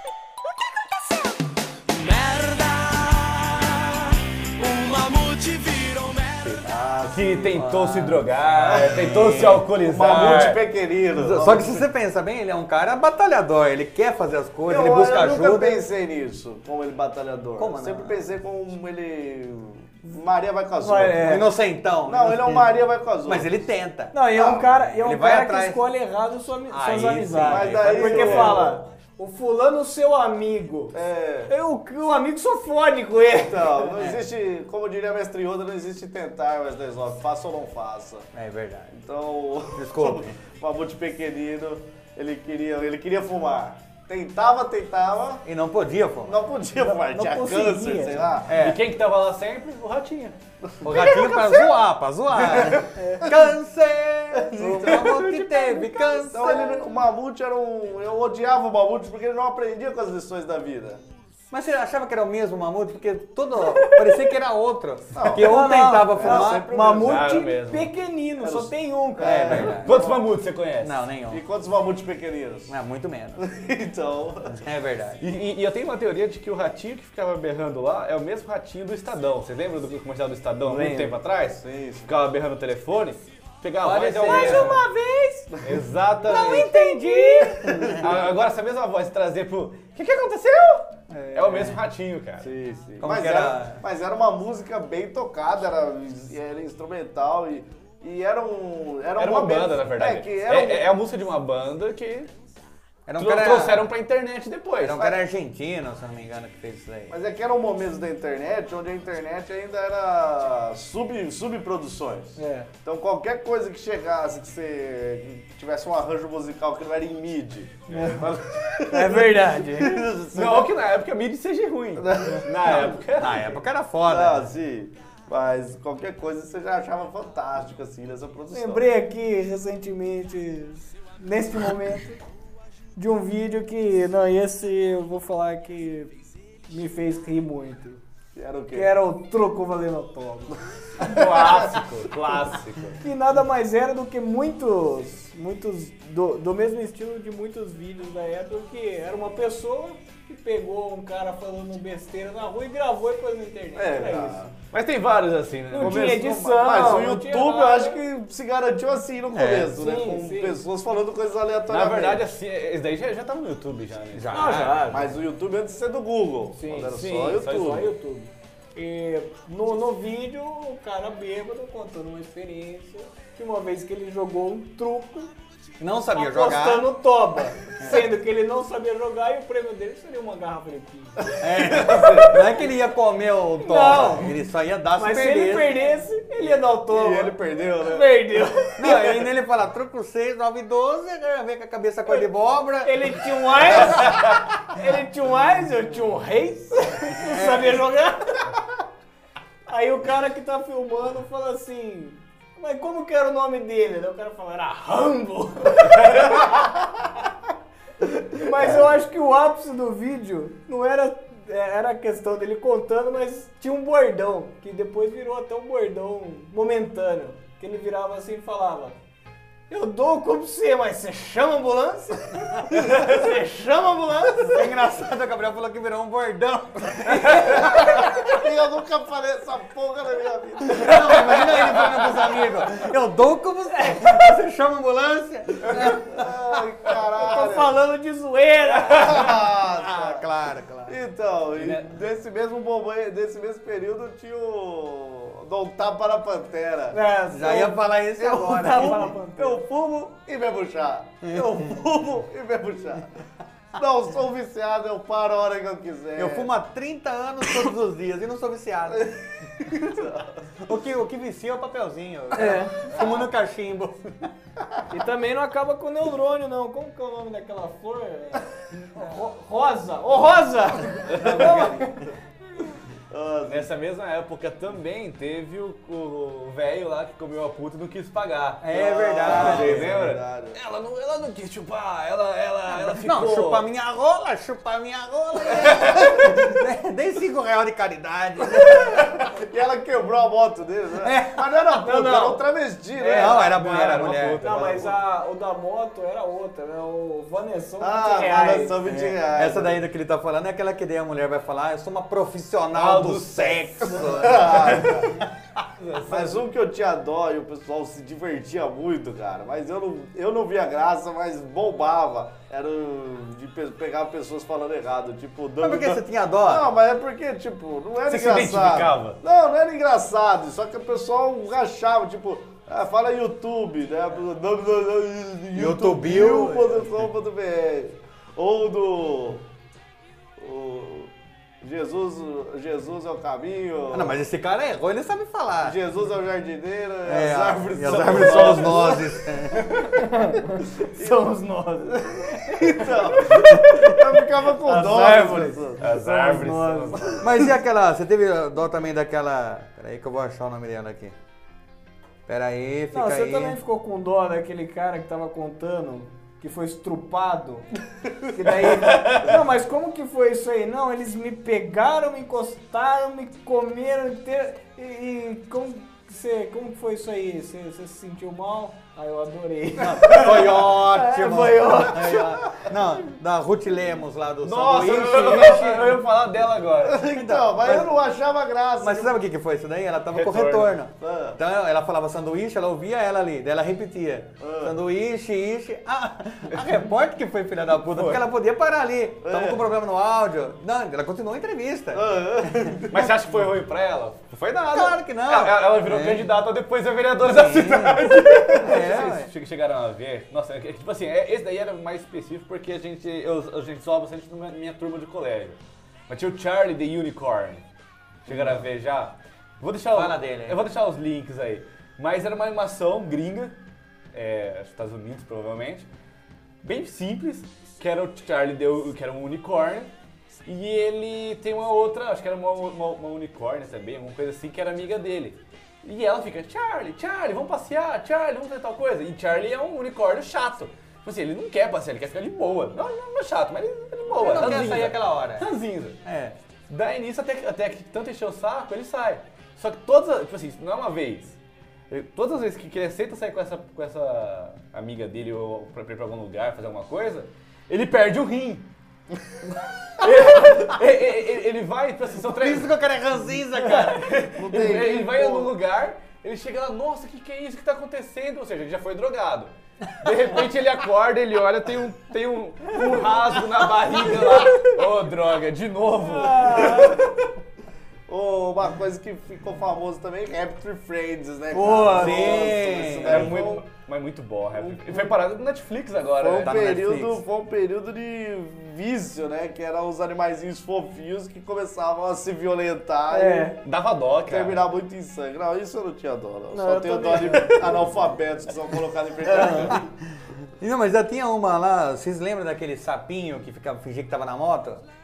O que aconteceu? Merda! O mamute virou merda. Que tentou se drogar, tentou se alcoolizar. Mamute pequenino. Só que se você pensa bem, ele é um cara batalhador, ele quer fazer as coisas, Eu, ele busca eu nunca ajuda. pensei nisso, como ele batalhador. Como né? não? Sempre pensei como ele. Maria vai com as Vai, outras. é. Um Inocentão. Não, ele é um Maria vai com as outras. Mas ele tenta. Não, e é um cara, e é Ele um vai cara atrás. que escolhe errado sua, suas Aí sim, mas amizades. daí- porque é. fala, o fulano seu amigo. É. Eu, o amigo sofônico, ele. Então, não existe, como diria mestre Yoda, não existe tentar, mas resolve, faça ou não faça. É verdade. Então, Desculpe. o mamute pequenino, ele queria, ele queria fumar. Tentava, tentava, E não podia, pô. não podia fumar, não tinha conseguia. câncer, sei lá. É. E quem que tava lá sempre? O Ratinho. O gatinho pra zoar, pra zoar. Câncer! O mamute teve câncer. Então ele- o mamute era um. Eu odiava o mamute porque ele não aprendia com as lições da vida. Mas você achava que era o mesmo mamute? Porque todo. parecia que era outro. Porque um Não, não, tentava não, fumar. sempre o Claro Mamute mesmo. pequenino, só tem um, cara. É verdade. Quantos mamutes você conhece? Não, nenhum. E quantos mamutes pequeninos? Não, muito menos. Então. É verdade. E, e- e eu tenho uma teoria de que o ratinho que ficava berrando lá é o mesmo ratinho do Estadão. Vocês lembram do comercial do Estadão muito tempo atrás? Sim. Ficava berrando o telefone, pegava a voz e ser. alguém- Mais uma vez, Exatamente. entendi. A- Agora essa mesma voz trazer pro. O que, que aconteceu? É, o mesmo ratinho, cara. Sim, sim. Como Mas que era... era? mas era uma música bem tocada, era, era instrumental e, e era um. Era, um Era uma momento- banda, na verdade. É, que era É- um- é a música de uma banda que Era um tro- cara. trouxeram pra internet depois. Era um cara argentino, se eu não me engano, que fez isso daí. Mas é que era um momento da internet onde a internet ainda era sub, subproduções. É. Então qualquer coisa que chegasse, que, você, que tivesse um arranjo musical que não era em mid. É verdade. Não que na época a mídia seja ruim. Na época. Na época era Ah, foda. sim. é Mas qualquer coisa você já achava fantástico, assim, nessa produção. Lembrei aqui recentemente, neste momento, de um vídeo que, não, esse eu vou falar que me fez rir muito. Era o quê? Que era o troco valendo tomo. Clássico, clássico. Que nada mais era do que muitos, muitos do, do mesmo estilo de muitos vídeos da época, que era uma pessoa que pegou um cara falando besteira na rua e gravou e pôs na internet. É, era ah, isso. Mas tem vários assim, né? Não tinha Começou- edição. Mas o não YouTube tinha eu nada. acho que se garantiu assim no começo, né? sim, Com sim. é pessoas falando coisas aleatórias. Na verdade, assim, esse daí já, já tava no YouTube já, né? Já. Não, já. Mas o YouTube antes de ser do Google. Sim, quando era sim, só só YouTube. Só YouTube. E no, no vídeo, o cara bêbado contando uma experiência de uma vez que ele jogou um truco Não sabia jogar. Tá apostando toba. Sendo que ele não sabia jogar e o prêmio dele seria uma garrafa de pinga. É. Não é que ele ia comer o toba. Ele só ia dar se Mas se perder. ele perdesse, ele ia dar o toba. E ele perdeu, né? Perdeu. Não, e ainda ele fala, truco 6, 9 e 12, agora vem com a cabeça cor de abóbora. Ele tinha um Ice, ele tinha um Ice, eu tinha um Reis, não sabia jogar. Aí o cara que tá filmando fala assim, mas como que era o nome dele? Daí o cara fala, era Rambo. mas eu acho que o ápice do vídeo não era, era a questão dele contando, mas tinha um bordão, que depois virou até um bordão momentâneo. Que ele virava assim e falava, eu dou o cu pra você, mas você chama a ambulância? Você chama a ambulância? É engraçado, o Gabriel falou que virou um bordão. E eu nunca falei essa porra na minha vida. Não, imagina ele falando pros amigos. Eu dou como você. Você chama a ambulância? Ai, Tô caralho. falando de zoeira. Ah, claro, claro. é- Então, e nesse mesmo momento, nesse mesmo período tinha o. Dom Tapa na Pantera. É, Já ia falar isso agora. Eu fumo e bebo chá. Eu fumo e bebo chá. Não sou viciado, eu paro a hora que eu quiser. Eu fumo há 30 anos todos os dias e não sou viciado. o, que, o que vicia é o papelzinho. É. Fumo no cachimbo. E também não acaba com neurônio, não. Como que é o nome daquela flor? É... Ro- Rosa! Ô, Rosa! Não, Nessa mesma época também teve o- o o velho lá que comeu a puta e não quis pagar. É Ah, verdade. Vocês lembram? Ela não, ela não quis chupar, ela, ela, ela ficou. Ah, Não, chupa minha rola, chupa minha rola. Dei 5 reais de caridade. E ela quebrou a moto dele, É. né? Mas não É, era puta, não. era um travesti, né? não, era mulher, era era uma mulher. puta. Não, Ah, mas a, o da moto era outra, era o Vanessão Ah, 20 reais. É. era só 20 reais. Essa daí do que ele tá falando é aquela que daí a mulher vai falar, "Ah, eu sou uma Ah, profissional do, do sexo. Mas um que eu tinha dó e o pessoal se divertia muito, cara. Mas eu não, eu não via graça, mas bombava. Era o- de pe- pegar pessoas falando errado, tipo... Mas dando- por que você tinha dó? Não, mas é porque, tipo, não era Você se engraçado. identificava? Não, não era engraçado. Só que o pessoal rachava, tipo, ah, fala YouTube, né? youtube.com.br Ou do... o- Jesus, Jesus é o caminho. Ah, não, mas esse cara errou, ele sabe falar. Jesus é o jardineiro, É, as árvores e as árvores são os nozes. nozes. Somos nós. Então, eu ficava com As dó. árvores. pessoas. As árvores são. Mas e aquela. Você teve dó também daquela. Peraí que eu vou achar o nome dela aqui. Peraí, fica Não, você aí. também ficou com dó daquele cara que tava contando que foi estrupado. Que daí. Não, mas como que foi isso aí? Não, eles me pegaram, me encostaram, me comeram inteiro. E, e como que você. Como que foi isso aí? Você, você se sentiu mal? Ah, eu adorei. Foi ótimo. foi ótimo. Não, da Ruth Lemos lá do Nossa, eu, sanduíche. eu- eu- eu ia falar dela agora. Então, mas eu não achava graça. Mas você sabe o que, que foi isso daí? Ela tava com Retorno. retorno. Então ela falava sanduíche, ela ouvia ela ali, daí ela repetia. Sanduíche, ishi. Ah, a repórter que foi filha da puta, porque ela podia parar ali. Tava com problema no áudio. Não, ela continuou a entrevista. Mas você acha que foi ruim pra ela? Não foi nada. Claro que não. Ela, ela virou É. candidata depois a vereadora da cidade. É, ué. Vocês che- chegaram a ver. Nossa, é que, tipo assim, é- esse daí era mais específico porque a gente, eu, a gente zoava bastante na minha, minha turma de colégio. Mas tinha o Charlie the Unicorn. Chegaram a ver já? Vou deixar o- Fala dele aí. Eu vou deixar os links aí. Mas era uma animação gringa, é, Estados Unidos provavelmente, bem simples, que era o Charlie deu, que era um unicórnio. E ele tem uma outra, acho que era uma, uma, uma unicórnia também, alguma coisa assim, que era amiga dele. E ela fica, Charlie, Charlie, vamos passear, Charlie, vamos fazer tal coisa. E Charlie é um unicórnio chato. Tipo assim, ele não quer passear, ele quer ficar de boa. Não, não, não é chato, mas ele é de boa. Ele não quer ranzinza. sair aquela hora. Ranzinza. É. Daí nisso, até, que- até que tanto encher o saco, ele sai. Só que todas, as- tipo assim, não é uma vez. Ele- todas as vezes que, que ele aceita sair com essa, com essa amiga dele ou pra, pra ir pra algum lugar, fazer alguma coisa, ele perde o rim. ele, ele- ele- ele vai, tipo assim, são Por três. isso que eu quero é ranzinza, cara. Ele, ele vai num lugar, ele chega lá, nossa, o que, que é isso? O que tá acontecendo? Ou seja, ele já foi drogado. De repente ele acorda, ele olha, tem um, tem um, um rasgo na barriga lá. Ô, droga, de novo. Ô, uma coisa que ficou famoso também, é Raptor Friends, né? Boa, cara? sim. isso daí É foi um- muito, mas muito bom, Raptor. E foi parado no Netflix agora, Foi um, né? Tá no período, Netflix. foi um período de vício, né? Que eram os animaizinhos fofinhos que começavam a se violentar É. e Dava dó, cara. terminar muito em sangue. Não, isso eu não tinha dó, não. Não, Só eu tenho dó de também. analfabetos que são É. colocados em frente à câmera. E Não, mas já tinha uma lá, vocês lembram daquele sapinho que ficava, fingia que tava na moto?